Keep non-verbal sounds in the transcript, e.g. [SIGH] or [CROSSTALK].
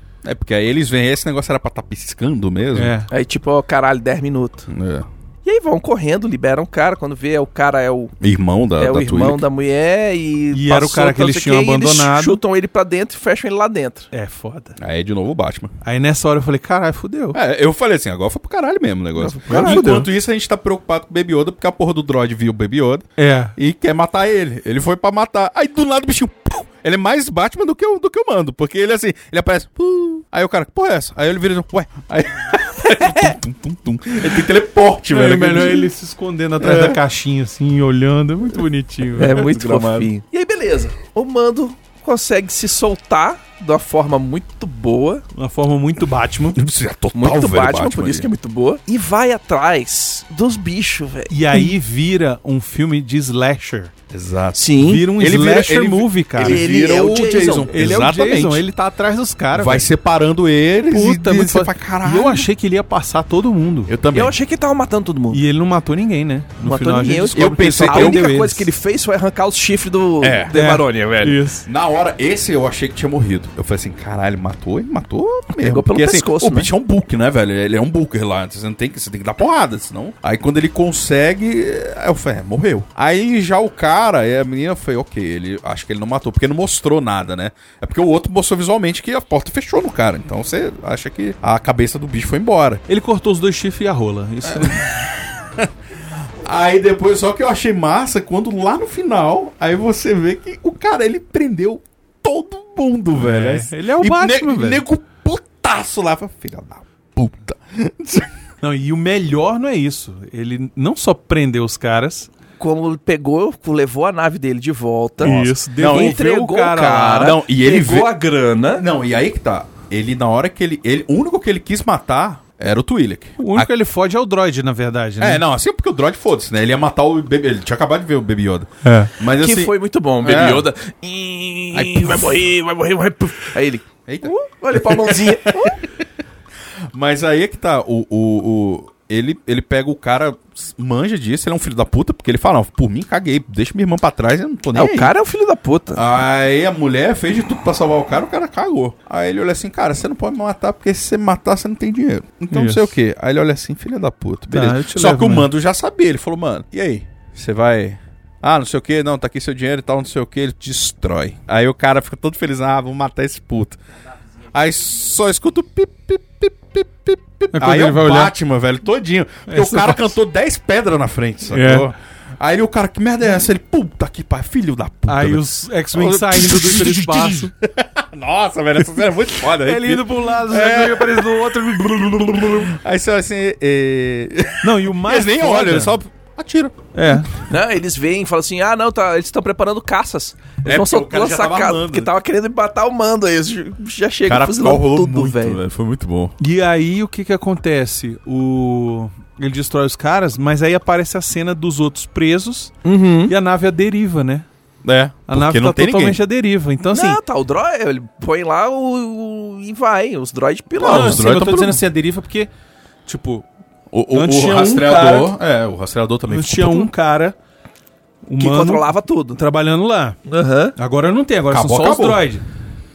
É, porque aí eles vêm, esse negócio era pra tá piscando mesmo. É. Aí, tipo, ó, caralho, 10 minutos. É. E aí vão correndo, liberam o cara. Quando vê, é o cara é o Irmão da, é o da irmão Twi'lek. da mulher e. E era o cara que tanto eles tinham e abandonado. Eles chutam ele pra dentro e fecham ele lá dentro. É foda. Aí de novo o Batman. Aí nessa hora eu falei, caralho, fudeu. É, eu falei assim, agora foi pro caralho mesmo o negócio. caralho. Enquanto isso, a gente tá preocupado com o Baby Yoda, porque a porra do droid viu o Baby Yoda É. e quer matar ele. Ele foi pra matar. Aí do nada o bichinho. pum! ele é mais Batman do que, eu, do que eu mando. Porque ele assim, ele aparece. pum! aí o cara, que porra é essa? Aí ele vira e diz, ué. Aí. [LAUGHS] tum, tum, tum, tum. Ele tem teleporte, velho. é melhor aquele ele se escondendo atrás da caixinha, assim, olhando. É muito bonitinho. [LAUGHS] É muito Desgramado. fofinho. E aí, beleza. O mando consegue se soltar de uma forma muito boa. Uma forma muito Batman. [LAUGHS] bichinho. É total, Muito velho, Batman, por isso que é ali. muito boa. E vai atrás dos bichos, velho. E aí vira um filme de slasher. Exato. Sim. Vira um Ele vira- slasher ele vi- movie, cara. Ele, Ele vira é o o Jason. Jason. Ele é o Exatamente. Jason, ele tá atrás dos caras. Vai velho. separando eles Puta, e, muito você foda. fala, E caralho. eu achei que ele ia passar todo mundo. Eu também. Eu achei que ele tava matando todo mundo. um E ele não matou ninguém, né? No Matou final ninguém, a eu- gente descobre eu pensei- que a ele só única prendeu coisa eles. que ele fez foi arrancar os chifres do É. De Maroni, velho. Isso. Na hora, esse eu achei que tinha morrido. Eu falei assim, caralho, matou? Ele matou mesmo. Pegou pelo assim, pescoço, O né? bicho é um book, né, velho? Ele é um booker lá. Você, não tem que, você tem que dar porrada, senão... Aí quando ele consegue, aí eu falei, é, morreu. Aí já o cara, e a menina foi, ok, ele, acho que ele não matou, porque não mostrou nada, né? É porque o outro mostrou visualmente que a porta fechou no cara. Então você acha que a cabeça do bicho foi embora. Ele cortou os dois chifres e a rola. Isso É. Aí depois, só que eu achei massa quando lá no final, aí você vê que o cara, ele prendeu todo mundo, velho. Aí Ele é o E Batman, ne- velho. Nego putaço lá. Falei, Filha da puta. Não, e o melhor não é isso. Ele não só prendeu os caras, Como ele pegou, levou a nave dele de volta. Isso, um devolveu entregou o cara lá. Não, e ele pegou vê- a grana. Não, e aí que tá. Ele, na hora que ele. ele o único que ele quis matar era o Twi'lek. o único A- que ele fode é o droid, na verdade, né? É, não, assim porque o droid foda-se, né? Ele ia matar o bebê. Ele tinha acabado de ver o Baby Yoda. É. Mas Que assim. foi muito bom, Baby É. Yoda. Ih, Aí, puf. vai morrer, vai morrer, vai morrer. puf. Aí ele. Eita. Uh, olha pra mãozinha. [LAUGHS] Uh. Mas aí é que tá. O. o, o- ele, ele pega o cara, manja disso, ele é um filho da puta, porque ele fala, não, por mim caguei, deixa minha irmã pra trás, eu não tô nem É, aí. o cara é um filho da puta. Aí a mulher fez de tudo pra salvar o cara, o cara cagou. Aí ele olha assim, cara, você não pode me matar, porque se você me matar, você não tem dinheiro. Então não sei o Isso. quê. Aí ele olha assim, filha da Tá, puta, beleza. eu te Só levo que o mesmo. mando já sabia, ele falou, mano, e aí? Você vai... Ah, não sei o que, não, tá aqui seu dinheiro e tal, não sei o que, ele destrói. Aí o cara fica todo feliz, ah, vou matar esse puto. Aí só escuta o pip, pip, pip, pip, pip, pip. Aí quando Aí é ele o vai olhar- Batman, velho, todinho. Esse Porque é o cara Batman. cantou 10 pedras na frente, sacou? É. Aí o cara, que merda é essa? Ele, puta que pai, filho da puta. Aí velho." os X-Men [LAUGHS] saindo do hiperespaço. Nossa, velho, essa cena é muito [LAUGHS] foda. ele indo pra um lado, os É. X-Men aparecendo do outro. Aí você olha assim. É... Não, e o mais Eles nem foda- olham, eles só atira. É. Não, eles vêm e falam assim: ah, não, tá, eles estão preparando caças. Eles É, vão porque o soltar cara já tava ca- armando. né? Porque tava querendo matar o mando aí. eles Já chega fuzilando tudo, velho. Foi muito né? bom. E aí o que que acontece? O ele destrói os caras, mas aí aparece a cena dos outros presos Hum? Uhum. e a nave à deriva, né? É, A nave tá totalmente à deriva. Então assim, não, tá, o droid, ele põe lá o, o- e vai, os droids Não, Não, pilotam. os assim, droids eu tão tô pro- dizendo assim, a deriva porque, tipo, O, o- Antes o tinha um rastreador. É, o rastreador também. não ficou tinha puto. um cara que humano controlava tudo. trabalhando lá. Aham. Agora não tem, agora Acabou, são só acabou. os droids.